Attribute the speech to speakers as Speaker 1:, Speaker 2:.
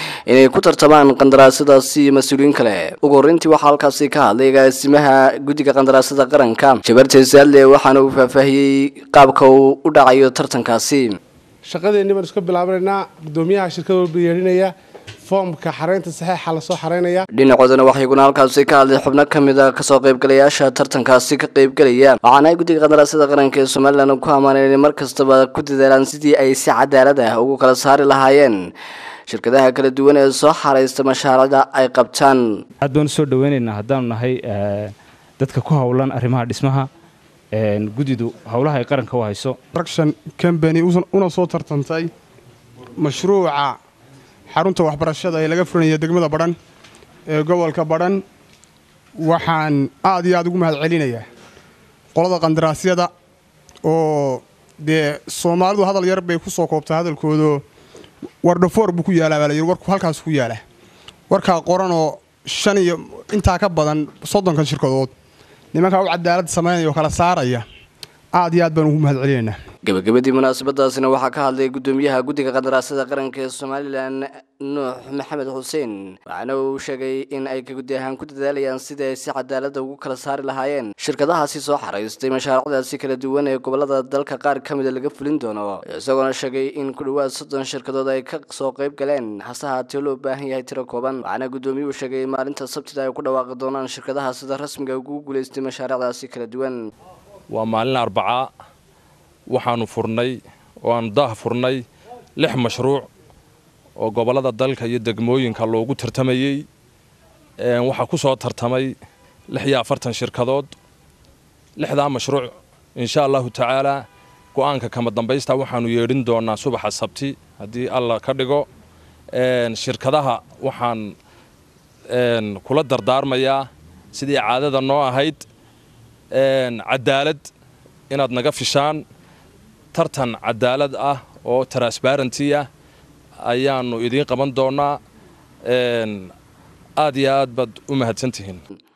Speaker 1: inay ku tartamaan qandaraasyadaasi iyo mas'uuliyiin kale. Ugu horreyntii waxaa halkaasi ka hadlay agaasimaha guddiga qandaraasyada qaranka. Jabarte saadle waxaana uu faahfaahiyey qaabka uu u dhacayo tartankaasi
Speaker 2: shaqadeenni baan iska bilaabanaynaa gudoomiyaha shirkada walba yeedhinaya foomka xareynta saxeixa la soo xareynaya
Speaker 1: dhinacoodana waxaa halkaasi ka hadlay xubno ka mid a ka soo qaybgalayaasha tartankaasi ka qaybgelaya waxaana ay guddiga qandaraasyada qaranka ee somalilan ku ammaaneen inay mar kastaba ku dadaalaan sidii ay si cadaalad ah ugu kala saari lahaayeen. Shirkadaha kala duwan ee soo xaraysta mashaariicda ay qabtaan.
Speaker 3: Aad baan u soo dhaweynaynaa haddaanu nahay dadka ku howlan arrimaha dhismaha guddidu howlaha ay qaranka u hayso.
Speaker 4: Construction company una soo tartantay mashruuca xarunta waxbarashada ee laga furanaya degmada badhan ee gobolka badhan waxaan aad iyo aad ugu mahad celinayaa qolada qandaraasyada oo dee soomaalidu hadal yar bay ku soo koobtaa hadalkoodo. Wardhafoor buu ku yaalaa baa layidhi warku halkaas ku yaalla. Warkaa qoranoo shan iyo intaa ka badan soddonkan shirkadood nimankaa u cadaalad samaynaya oo kala saaraya aad iyo aad baan ugu mahad celinaynaa
Speaker 1: gabagabadii munaasabadaasina waxaa ka hadlay gudoomiyaha guddiga qandaraasyada qaranka ee somalilan nuux maxamed xuseen. Waxaana uu sheegay in ay guddi ahaan ku dadaalayaan sidii ay si cadaalada ugu kala saari lahaayeen. Shirkadahaasi soo xaraystay mashaariicdaasi kala duwan ee gobollada dalka qaar ka mida laga fulin doono. Isagoona sheegay in ku dhowaad soddon shirkadood ay ka soo qayb galeen. Hase haatee loo baahan yahay tiro kooban. Waxaana guddoomiyuhu sheegay in maalinta sabtida ay ku dhawaaqi doonaan shirkadaha sida rasmiga ugu guulaystay mashaariicdaasi kala duwan
Speaker 5: waa maalin arbacaa waxaanu furnay oo aanu daah furnay lix mashruuc oo gobollada dalka iyo degmooyinka loogu tartamayey waxaa ku soo tartamay lix iyo afartan shirkadood lixdaa mashruuc. Insha allahu tacaalaa go'aanka kama dambaysta waxaanu yeedhin doonaa subaxa sabti haddii alla ka dhigo. Shirkadaha waxaan kula dardaarmayaa sidii caadada noo ahayd cadaalad inaad naga fishaan. Tartan cadaalad ah oo transbarenty ah ayaanu idiin qaban doonaa. Aad iyo aad baad u mahadsantihiin.